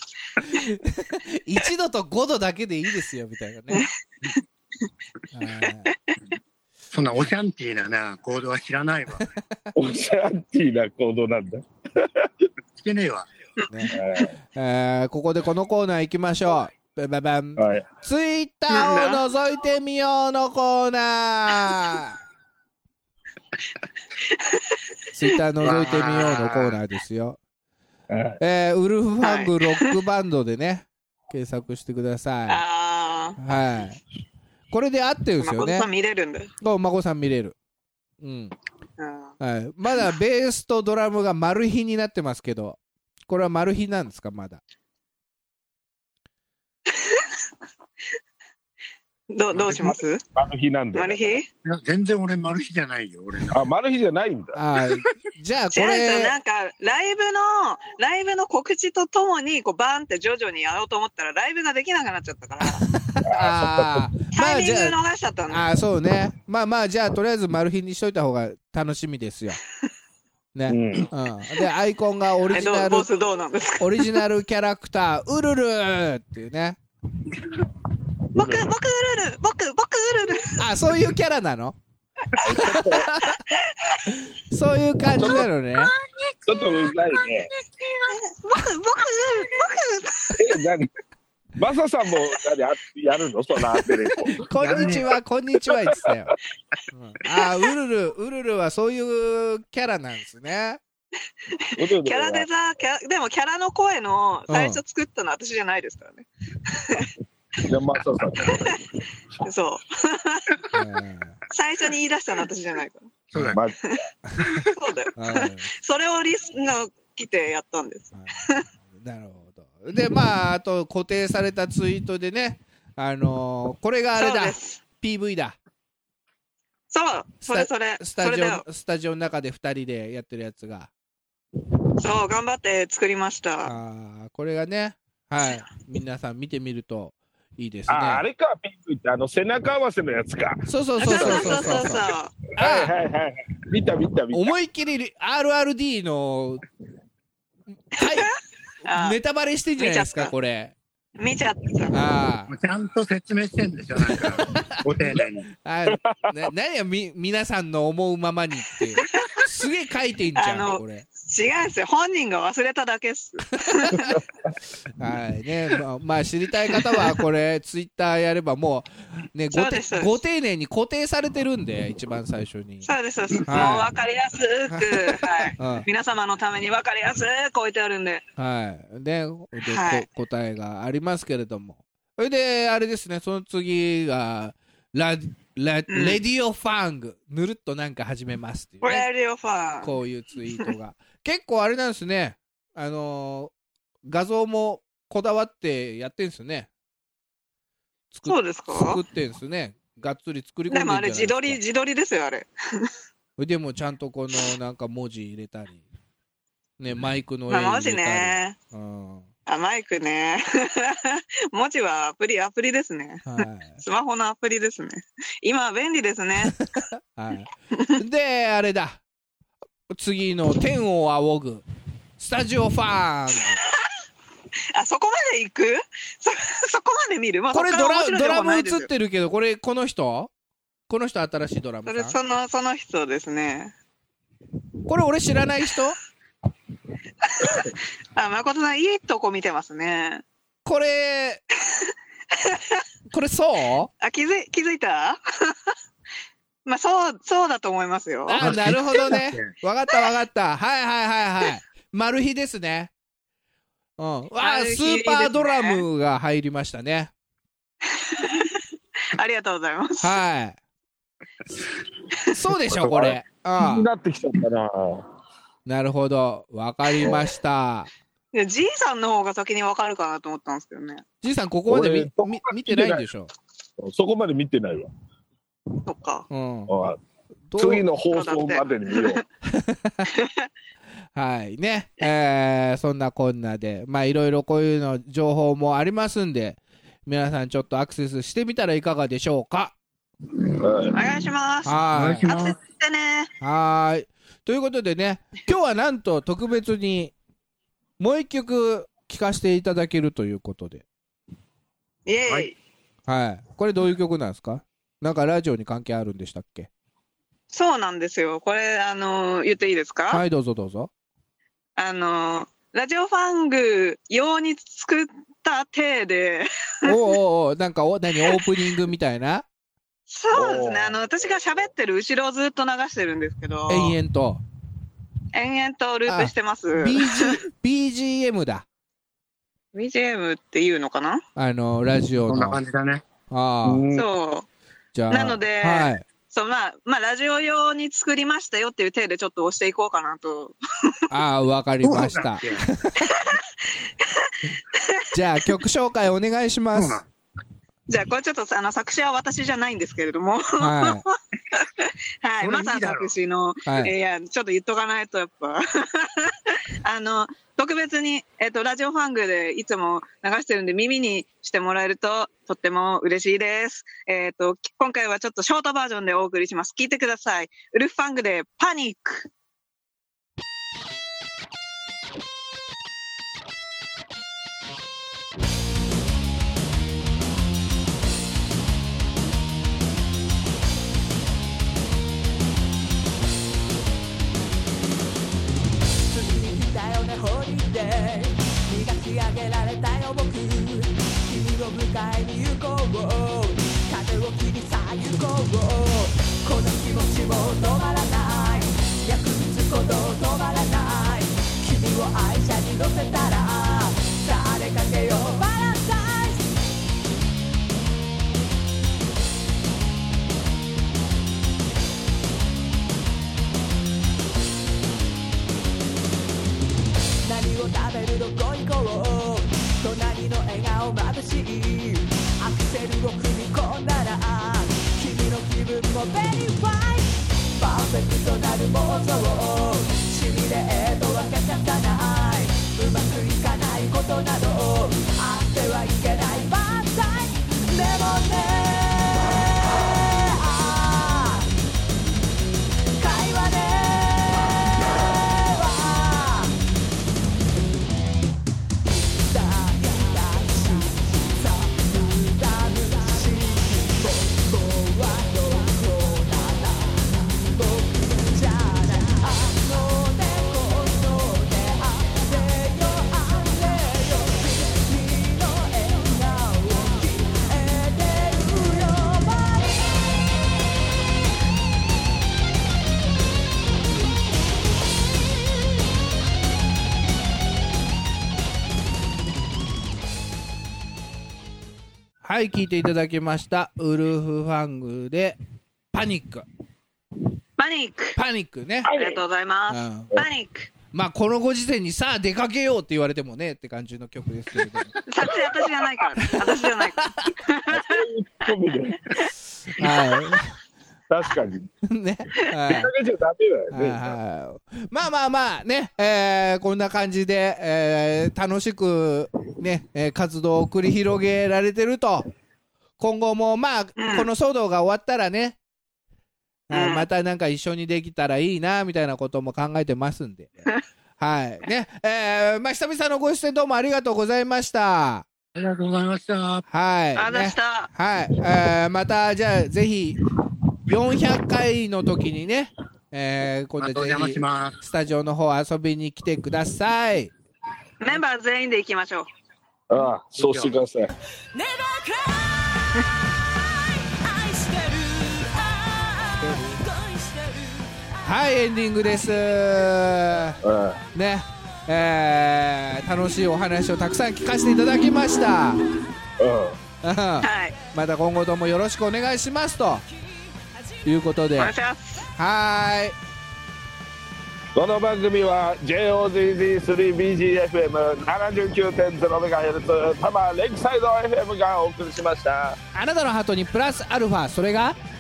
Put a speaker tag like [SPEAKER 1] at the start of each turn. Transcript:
[SPEAKER 1] 1度と5度だけでいいですよ、みたいな ね。はい
[SPEAKER 2] そんなオシャンティーなな行動は知らないわ。
[SPEAKER 3] オシャンティーな行動なんだ。
[SPEAKER 2] してねえわ。
[SPEAKER 1] えーここでこのコーナー行きましょう。バババン。
[SPEAKER 3] はい。
[SPEAKER 1] ツイッターを覗いてみようのコーナー。ツイッター覗いてみようのコーナーですよ。
[SPEAKER 3] はい。
[SPEAKER 1] えーウルフファングロックバンドでね、検索してくださ
[SPEAKER 4] あ
[SPEAKER 1] い。はい。これで合ってるん
[SPEAKER 4] あ、
[SPEAKER 1] ですよ
[SPEAKER 4] 誠
[SPEAKER 1] ね
[SPEAKER 4] さ。ん見れるんだ。
[SPEAKER 1] お孫さん見れる。うん。
[SPEAKER 4] うん
[SPEAKER 1] はい。まだベースとドラムがマルヒになってますけど、これはマルヒなんですか、まだ。
[SPEAKER 4] どどうします
[SPEAKER 3] マルヒなんだよ。
[SPEAKER 4] マルヒ違う
[SPEAKER 2] いや全然俺マルヒじゃないよ。俺な。
[SPEAKER 3] あ、マルヒじゃないんだ。
[SPEAKER 1] あーじゃあこ
[SPEAKER 4] と
[SPEAKER 1] れ、
[SPEAKER 4] なんかライブのライブの告知とともにこうバーンって徐々にやろうと思ったらライブができなくなっちゃった から
[SPEAKER 1] ああ、ま
[SPEAKER 4] タ
[SPEAKER 1] あ
[SPEAKER 4] イミ
[SPEAKER 1] じ
[SPEAKER 4] ング
[SPEAKER 1] ゃ
[SPEAKER 4] 逃しちゃったの
[SPEAKER 1] あ、あーそうね。まあまあ、じゃあ、とりあえずマルヒにしといた方が楽しみですよ。
[SPEAKER 3] う
[SPEAKER 1] ね。
[SPEAKER 3] ん。
[SPEAKER 1] うん。で、アイコンがオリ
[SPEAKER 4] え
[SPEAKER 1] ジ
[SPEAKER 4] ど
[SPEAKER 1] ナル
[SPEAKER 4] う ボ、スどうなんですか
[SPEAKER 1] オリジナルキャラクター、ウルルーっていうね。
[SPEAKER 4] 僕僕ウルル僕僕ウルル
[SPEAKER 1] あ、そういうキャラなのそういう感じなのね。
[SPEAKER 3] ちょっとうざいね。
[SPEAKER 4] 僕僕ウル
[SPEAKER 3] え、
[SPEAKER 4] ル
[SPEAKER 3] 何マサさんも何あやるのそのアテレコ。
[SPEAKER 1] こんにちは、こんにちは、言ってたよ。うん、あー、ウルル、ウルルはそういうキャラなんですね。
[SPEAKER 4] 僕キャラデザーキャラでもキャラの声の最初作ったのは私じゃないですからね、
[SPEAKER 3] じゃあマサさん。
[SPEAKER 4] そう
[SPEAKER 1] うん
[SPEAKER 4] 最初に言い出したのは私じゃないから
[SPEAKER 2] そうだね。
[SPEAKER 3] ま
[SPEAKER 4] そうだよ
[SPEAKER 1] うん
[SPEAKER 4] それをリスが来てやったんです
[SPEAKER 1] はいなるほど。で、まあ、あと固定されたツイートでね、あのーこれがあれ
[SPEAKER 4] そう
[SPEAKER 1] だ
[SPEAKER 4] で、す
[SPEAKER 1] PV だ。
[SPEAKER 4] そうそれそれ
[SPEAKER 1] ス
[SPEAKER 4] そ
[SPEAKER 1] タ
[SPEAKER 4] れ
[SPEAKER 1] ジ
[SPEAKER 4] だよ
[SPEAKER 1] オ、スタジオの中で2人でやってるやつが。
[SPEAKER 4] そう頑張って作りました
[SPEAKER 1] あーこれがね、はい、皆さん見てみるといいですね。
[SPEAKER 3] あ、あれか、ピンクって、あの、背中合わせのやつか。
[SPEAKER 1] そうそうそ
[SPEAKER 4] そうう
[SPEAKER 1] そう
[SPEAKER 4] そ
[SPEAKER 1] そううそう
[SPEAKER 4] そうそう
[SPEAKER 3] はい
[SPEAKER 1] あー
[SPEAKER 3] はいはい。見た見た見た。
[SPEAKER 1] 思いっきり RRD の、は
[SPEAKER 4] あ
[SPEAKER 1] い、ネタバレしてんじゃないです
[SPEAKER 4] 見
[SPEAKER 1] か、
[SPEAKER 4] ちゃった
[SPEAKER 1] これ。
[SPEAKER 4] 見ちゃった
[SPEAKER 1] あ
[SPEAKER 2] もうちゃんと説明してんでしょ。 なんかご丁寧に。
[SPEAKER 1] あ、はいな何やみ、皆さんの思うままにって。すげえ書いてんじ
[SPEAKER 4] あ
[SPEAKER 1] ゃん、
[SPEAKER 4] の
[SPEAKER 1] これ。
[SPEAKER 4] 違うんですよ本人が忘れただけっす
[SPEAKER 1] はいね、まあ、まあ知りたい方はこれツイッターやればもうねご
[SPEAKER 4] そう
[SPEAKER 1] て
[SPEAKER 4] ですそうです
[SPEAKER 1] ご丁寧に固定されてるんで一番最初に、
[SPEAKER 4] そうですそうです、
[SPEAKER 1] はい
[SPEAKER 4] もう分かりやすく、はい、
[SPEAKER 1] うんは
[SPEAKER 4] 皆様のために分かりやすく置いてあるんで
[SPEAKER 1] いねで、
[SPEAKER 4] はい
[SPEAKER 1] こ答えがありますけれどもそれであれですねその次がララ、
[SPEAKER 4] うん
[SPEAKER 1] レディオファングぬるっとなんか始めますってい
[SPEAKER 4] こ
[SPEAKER 1] う、
[SPEAKER 4] れ
[SPEAKER 1] ね、
[SPEAKER 4] レディオファン
[SPEAKER 1] こういうツイートが 結構あれなんですねあのー画像もこだわってやってんですよね作っ
[SPEAKER 4] そうですか
[SPEAKER 1] 作ってんすね。がっつり作り込んで
[SPEAKER 4] で
[SPEAKER 1] んじ
[SPEAKER 4] も
[SPEAKER 1] ゃ
[SPEAKER 4] あ
[SPEAKER 1] ない
[SPEAKER 4] れ
[SPEAKER 1] ですか
[SPEAKER 4] 自撮り自撮りですよあれ
[SPEAKER 1] でもちゃんとこのなんか文字入れたり、ね、マイクの絵
[SPEAKER 4] まあ
[SPEAKER 1] 入れた
[SPEAKER 4] 文字
[SPEAKER 1] り、
[SPEAKER 4] ね
[SPEAKER 1] うんは
[SPEAKER 4] あマイクね 文字はアプリアプリですねスマホのアプリですね今は便利ですね
[SPEAKER 1] い、はい、であれだ次の「天を仰ぐ」スタジオファン
[SPEAKER 4] あそこまで行くそ そこまで見る、まあ、
[SPEAKER 1] これドラ
[SPEAKER 4] そっから面白い
[SPEAKER 1] ド
[SPEAKER 4] と
[SPEAKER 1] ラ
[SPEAKER 4] こ
[SPEAKER 1] ム
[SPEAKER 4] な
[SPEAKER 1] 映
[SPEAKER 4] いですよ
[SPEAKER 1] ってるけどこれこの人この人新しいドラム
[SPEAKER 4] それ
[SPEAKER 1] さん
[SPEAKER 4] そのその人ですね
[SPEAKER 1] これ俺知らない人
[SPEAKER 4] あ誠さんいいとこ見てますね
[SPEAKER 1] これこれそう
[SPEAKER 4] あ気づい気づいた まあそうそうだと思いますよ
[SPEAKER 1] あなるほど
[SPEAKER 2] だっ
[SPEAKER 1] ね
[SPEAKER 2] て
[SPEAKER 1] わかったわかった。はいはいはいはい。マルヒですね。うん。わあ、
[SPEAKER 4] マルヒ
[SPEAKER 1] スーパードラムが入りましたね。
[SPEAKER 4] ありがとうございます
[SPEAKER 1] はい。そうでしょ、これ。
[SPEAKER 3] 気
[SPEAKER 1] う
[SPEAKER 3] に
[SPEAKER 1] ん。
[SPEAKER 3] なってきちゃったな。
[SPEAKER 1] なるほど。わかりました。
[SPEAKER 4] いやじいさんの方が先にわかるかなと思ったんですけどね
[SPEAKER 1] じいさん、ここまで見
[SPEAKER 3] 俺
[SPEAKER 1] 見見てないんでしょ。
[SPEAKER 3] そこまで見てない
[SPEAKER 4] そっか
[SPEAKER 1] うん。
[SPEAKER 3] わ。
[SPEAKER 1] どう
[SPEAKER 3] 次の放送までに見よう。
[SPEAKER 1] はいね、えーそんなこんなで、まあいろいろこういうの情報もありますんで、皆さんちょっとアクセスしてみたらいかがでしょうか。
[SPEAKER 4] お願いします
[SPEAKER 2] お
[SPEAKER 1] はい
[SPEAKER 2] 願いし。
[SPEAKER 4] ア
[SPEAKER 2] ま
[SPEAKER 4] クセ
[SPEAKER 2] す
[SPEAKER 4] ス。してね
[SPEAKER 1] はーい。ということでね、今日はなんと特別に、もう一曲聞かせていただけるということで。
[SPEAKER 4] イエーイ、
[SPEAKER 2] はい
[SPEAKER 1] はい。これどういう曲なんですかなんかラジオに関係あるんでしたっけ
[SPEAKER 4] そうなんですよ。これ、あの、言っていいですか、
[SPEAKER 1] はい、どうぞどうぞ。
[SPEAKER 4] あの、ラジオファング用に作った体で、
[SPEAKER 1] おうおうおうなんかお、何、オープニングみたいな
[SPEAKER 4] そうで
[SPEAKER 3] お
[SPEAKER 4] すね。
[SPEAKER 3] ー
[SPEAKER 4] あの、私が喋ってる後ろをずっと流してるんですけど、
[SPEAKER 1] 延々と。
[SPEAKER 4] 延々とループしてます。
[SPEAKER 1] BG、BGM だ。
[SPEAKER 4] BGM っていうのかな、
[SPEAKER 1] あの、ラジオ
[SPEAKER 2] こんな
[SPEAKER 1] の。あ
[SPEAKER 2] 感じだね。
[SPEAKER 1] あー、
[SPEAKER 4] そう。
[SPEAKER 1] じゃあ。
[SPEAKER 4] なので
[SPEAKER 1] はい。
[SPEAKER 4] そう、まあ、まあ、ラジオ用に作りましたよっていう体でちょっと押していこうかなと。
[SPEAKER 1] ああ、わかりまし
[SPEAKER 2] そうだ
[SPEAKER 1] た
[SPEAKER 2] っ。け
[SPEAKER 1] じゃあ、曲紹介お願いしま
[SPEAKER 2] そう
[SPEAKER 1] す。
[SPEAKER 2] なん
[SPEAKER 4] じゃあ、これちょっと、あの、作詞は私じゃないんですけれど も、
[SPEAKER 1] は
[SPEAKER 4] はい、
[SPEAKER 2] それい
[SPEAKER 4] ま
[SPEAKER 2] い
[SPEAKER 4] さ
[SPEAKER 2] だろ
[SPEAKER 4] 作詞の、
[SPEAKER 1] い。はい い。
[SPEAKER 4] や、ちょっと言っとかないと、やっぱ。 あの、特別に、えっ、と、ラジオファングでいつも流してるんで、耳にしてもらえると、とっても嬉しいです。えっ、と、き今回はちょっとショートバージョンでお送りします。聞いてください。ウルフファングで、パニック。
[SPEAKER 5] ついに来たよねホリデー磨き上げられたよ僕君を迎えに行こう風を切り裂いこうこの気持ちも止まらない役立つこと止まらない君を愛車に乗せたらさあ出かけようバランサイズ何を食べるどこ行こう隣の笑顔眩しいアクセルを組み込んだら君の気分もベリーファイパーフェクトなる妄想をシミュレートは欠かさないうまくいかないことなどあってはいけない万歳でもね会話では「だやだしさむだむし」「ぼぼはどこだら」「ぼくじゃない」「あのねこのねあれよあれよ」「君の笑顔きえてるよバリ
[SPEAKER 1] はい、聞いていただきました。ウルフファングで、パニック。
[SPEAKER 4] パニック。
[SPEAKER 1] パニックね。
[SPEAKER 4] ありがとうございます。
[SPEAKER 1] うん
[SPEAKER 4] パニック。
[SPEAKER 1] まあ、このご時世にさあ出かけようって言われてもねって感じの曲ですけれども。
[SPEAKER 4] 作詞私じゃないから、ね、私じゃないから。
[SPEAKER 1] は
[SPEAKER 3] 確かに。
[SPEAKER 1] い。 ね。はい
[SPEAKER 3] 出かけちゃダメだよ
[SPEAKER 1] はい
[SPEAKER 3] ね。
[SPEAKER 1] はいまあまあまあね、えーこんな感じで、えー楽しくね、えー活動を繰り広げられてると、今後もまあ、この騒動が終わったらね、はい
[SPEAKER 4] うん
[SPEAKER 1] またなんか一緒にできたらいいな、みたいなことも考えてます んで。はい。ね、えーまあ久々のご出演どうもありがとうございました。
[SPEAKER 2] ありがとうございました。
[SPEAKER 1] はい。
[SPEAKER 4] あ、出
[SPEAKER 1] ね
[SPEAKER 4] した。
[SPEAKER 1] はい、えー、またじゃあぜひ400回の時にね、えー、今
[SPEAKER 2] また
[SPEAKER 1] 度
[SPEAKER 2] お
[SPEAKER 1] ぜ
[SPEAKER 2] 邪魔し
[SPEAKER 1] ひ
[SPEAKER 2] ます。
[SPEAKER 1] スタジオの方遊びに来てください。
[SPEAKER 4] メンバー全員で行きましょう。
[SPEAKER 3] ああ、そうしてください。
[SPEAKER 5] Never cry 愛してるああ恋してる
[SPEAKER 1] はい、エンディングです。
[SPEAKER 3] うん
[SPEAKER 1] ね、えー、楽しいお話をたくさん聞かせていただきました。 うん
[SPEAKER 3] うん。
[SPEAKER 4] はい。
[SPEAKER 1] また今後ともよろしくお願いしますということで、
[SPEAKER 4] お願
[SPEAKER 1] はい
[SPEAKER 4] します。
[SPEAKER 1] ーい。
[SPEAKER 3] この番組は JOZZ3BGFM79.0MHz 多摩レイクサイド FM がお送りしました
[SPEAKER 1] あなたのハートにプラスアルファ、それが